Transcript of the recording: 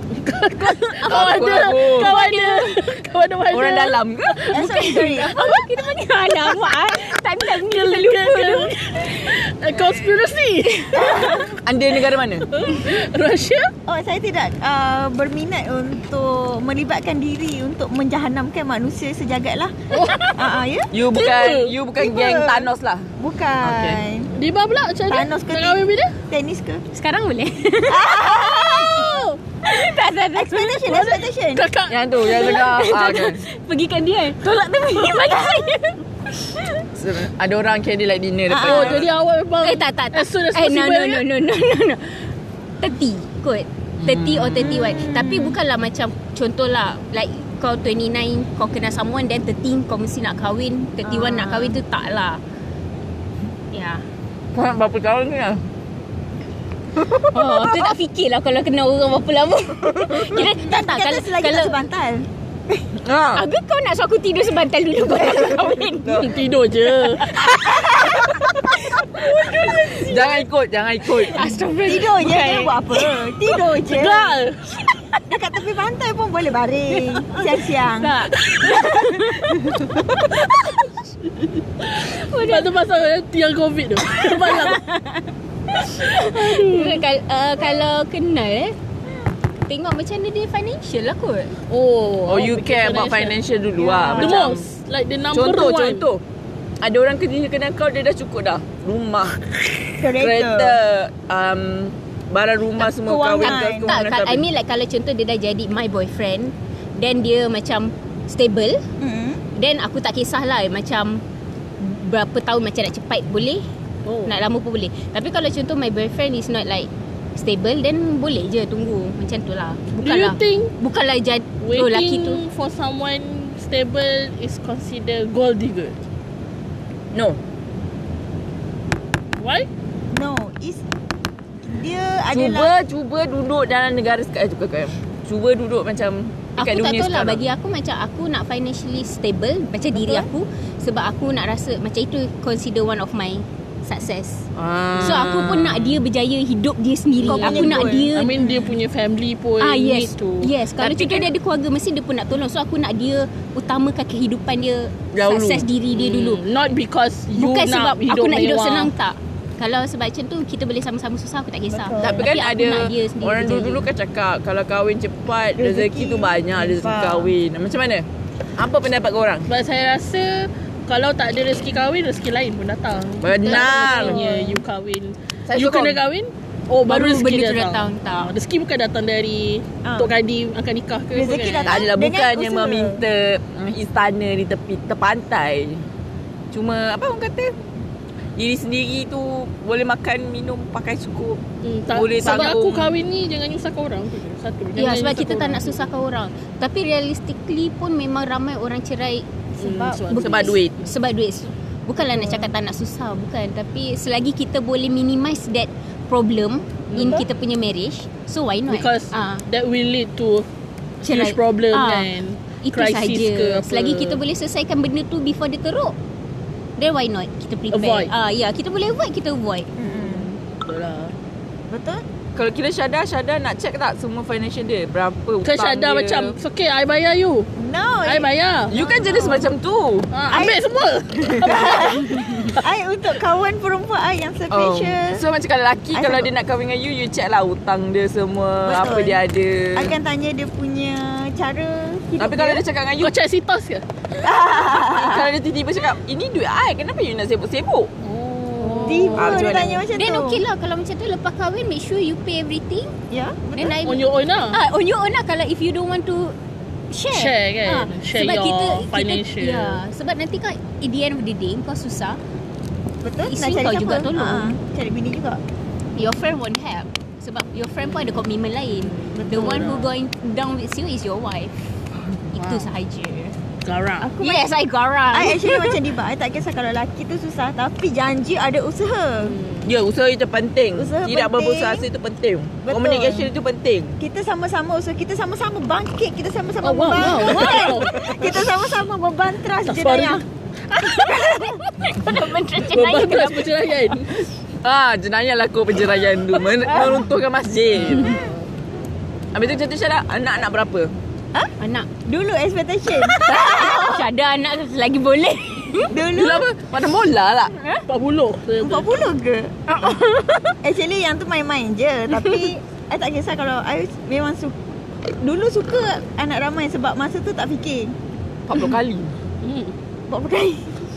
Kau ada aku. Kau ada Kau ada virus Orang dalam ke? Eh, sorry, sorry. Apa kita panggil alamak ah. Tak tak ni lupa dulu. A Conspiracy Anda negara mana? Russia Oh, saya tidak uh, berminat untuk melibatkan diri untuk menjahanamkan manusia sejagat lah. Oh. Ah, ah, ya? You bukan you bukan Tiba. geng Thanos lah. Bukan. Okay. Diba pula macam mana Thanos ke Nak kahwin bila Tenis ke? Sekarang boleh. tak tak tak. Expectation, expectation. Kakak Yang tu, yang cakap ah, kan. Pergikan dia. Tolak tu pergi bagi saya. Se- Ada orang candy like dinner depan. Oh kita. jadi awak memang Eh tak tak tak. As soon as eh no no no possible no kan? no no. no. 30 kot. 30 or 31 Tapi bukanlah macam Contohlah Like kau 29 Kau kenal someone Then 13 kau mesti nak kahwin 31 nak kahwin tu tak lah Ya yeah. Kau nak berapa tahun ni lah? Oh, aku tak fikir lah kalau kena orang berapa lama. Kira tak tak Kata kalau selagi kalau tak sebantal. Ah. Ha. Habis kau nak suruh aku tidur sebantal dulu kau nak kahwin. Tidur je Jangan ikut, jangan ikut. Ah, Astagfirullah. Tidur je, dia buat apa? Tidur je. Girl Dekat tepi pantai pun boleh baring. Siang-siang. Tak. Sebab tu pasal tiang covid tu lah. Malam Hmm. Kal, uh, kalau kenal eh Tengok macam mana dia financial lah kot Oh Oh, you care about financial dulu lah. The Macam most Like the number contoh, one contoh. Ada orang kerja kenal kau dia dah cukup dah. Rumah, Kereta. kereta, um, barang rumah semua Kewangan. kahwin kau Tak, kau Tak, nak kal, I kahwin. mean like kalau contoh dia dah jadi my boyfriend Then dia macam stable Hmm. Then aku tak kisahlah eh, macam Berapa tahun macam nak cepat boleh oh. Nak lama pun boleh Tapi kalau contoh my boyfriend is not like Stable Then boleh je tunggu Macam tu lah Do you Bukanlah think Bukanlah jadi Oh lelaki Waiting tu oh, for someone stable is considered gold digger. No. Why? No, is dia Cuba lah. adalah cuba duduk dalam negara sekarang juga kan. Cuba duduk macam Aku tak dekat dunia tahu lah sekarang. Bagi aku macam Aku nak financially stable Macam Betul. diri aku Sebab aku nak rasa Macam itu Consider one of my success. Ah. So aku pun nak dia berjaya hidup dia sendiri. Hmm. Kau Aku punya nak goal. dia I mean dia punya family pun Ah yes. need to Yes, kalau kan- Tapi kan- contoh dia ada keluarga mesti dia pun nak tolong. So aku nak dia utamakan kehidupan dia, Dahulu. sukses diri dia dulu. Hmm, Not because you Bukan nak sebab hidup aku nak hidup mewah. senang tak. Kalau sebab macam tu kita boleh sama-sama susah aku tak kisah. Betul. Tapi kan aku ada nak dia sendiri orang berjaya. dulu-dulu kan cakap kalau kahwin cepat rezeki, Rezeki tu banyak rezeki limpah. kahwin. Macam mana? Apa pendapat kau orang? Sebab saya rasa kalau tak ada rezeki kahwin, rezeki lain pun datang. Benar. Maksudnya you kahwin. Saya you sokong. kena kahwin, oh baru, Baru rezeki benda tu datang. datang, tak. Ah, Rezeki bukan datang dari Ah. Tok Kadi akan nikah ke. kan? Rezeki bukan. datang. Tak adalah Dengan bukannya usaha. meminta mm, istana di tepi terpantai. Cuma apa orang kata diri sendiri tu boleh makan, minum, pakai cukup. Hmm, tak, Boleh sebab tanggung. aku kahwin ni jangan nyusahkan orang tu je. Ya Satu. jangan sebab nyusahkan kita tak orang. nak susahkan orang. Tapi realistically pun memang ramai orang cerai Hmm. Sebab- Hmm. bukan- sebab duit. Sebab duit. Bukanlah nak cakap tak nak susah, bukan. Tapi selagi kita boleh minimize that problem in kita punya marriage, so why not? Because Ah. that will lead to Cerai. huge problem Ah, kan. Itu Crisis saja. ke apa. Selagi kita boleh selesaikan benda tu before dia teruk. Then why not? Kita prepare. Avoid. Ah ya, kita boleh avoid, kita avoid. Hmm. Betul lah. Betul? Kalau kira Syada, Syada nak check tak semua financial dia? Berapa hutang Kan dia? Syada macam It's okay I bayar you No. I bayar You kan jenis macam tu. ha, Ambil semua I untuk kawan perempuan I yang Oh. special. So macam kalau lelaki I Kalau sebab- dia nak kahwin dengan you You check lah hutang dia semua Betul. Apa dia ada I akan tanya dia punya cara hidup Tapi kalau dia. dia cakap dengan you Kau check sitos ke Kalau dia tiba-tiba cakap Ini duit I Kenapa you nak sibuk-sibuk Oh Tiba Ah, macam dia mana? tanya macam Then tu okay lah Kalau macam tu Lepas kahwin Make sure you pay everything Ya Then I On your own lah Ah, on your own lah kalau if you don't want to share. Ah, Share kan? Share sebab your kita, financial. Kita, ya, sebab nanti kau at the end of the day kau susah, Betul Isteri kau juga tolong. Ah, Cari bini juga your friend won't help. Sebab your friend pun ada komitmen lain. the Betul one who lah. going down with you is your wife. Itu sahaja. Garang Aku Yes, I garang. I actually macam Diba I tak kisah kalau lelaki tu susah Tapi janji ada usaha Ya usaha itu penting Usaha Tidak penting. berpuasa itu penting Betul. Communication itu penting Kita sama-sama usaha Kita sama-sama bangkit Kita sama-sama Oh wow wow membangun wow Kita sama-sama membantras Tak jenayah Menteri jenayah Beban berat perceraian Ah, jenayah lah kau penjeraian tu Men- Meruntuhkan masjid Hmm. Habis tu macam tu Syara Anak nak berapa? Anak. Dulu expectation Hmm? Syada anak lagi boleh. Dulu Dulu apa? Pada mula lah 40 40 ke? Actually yang tu main-main je Tapi I tak kisah kalau I memang suka Dulu suka anak ramai Sebab masa tu tak fikir 40 kali Hmm. Buat pakai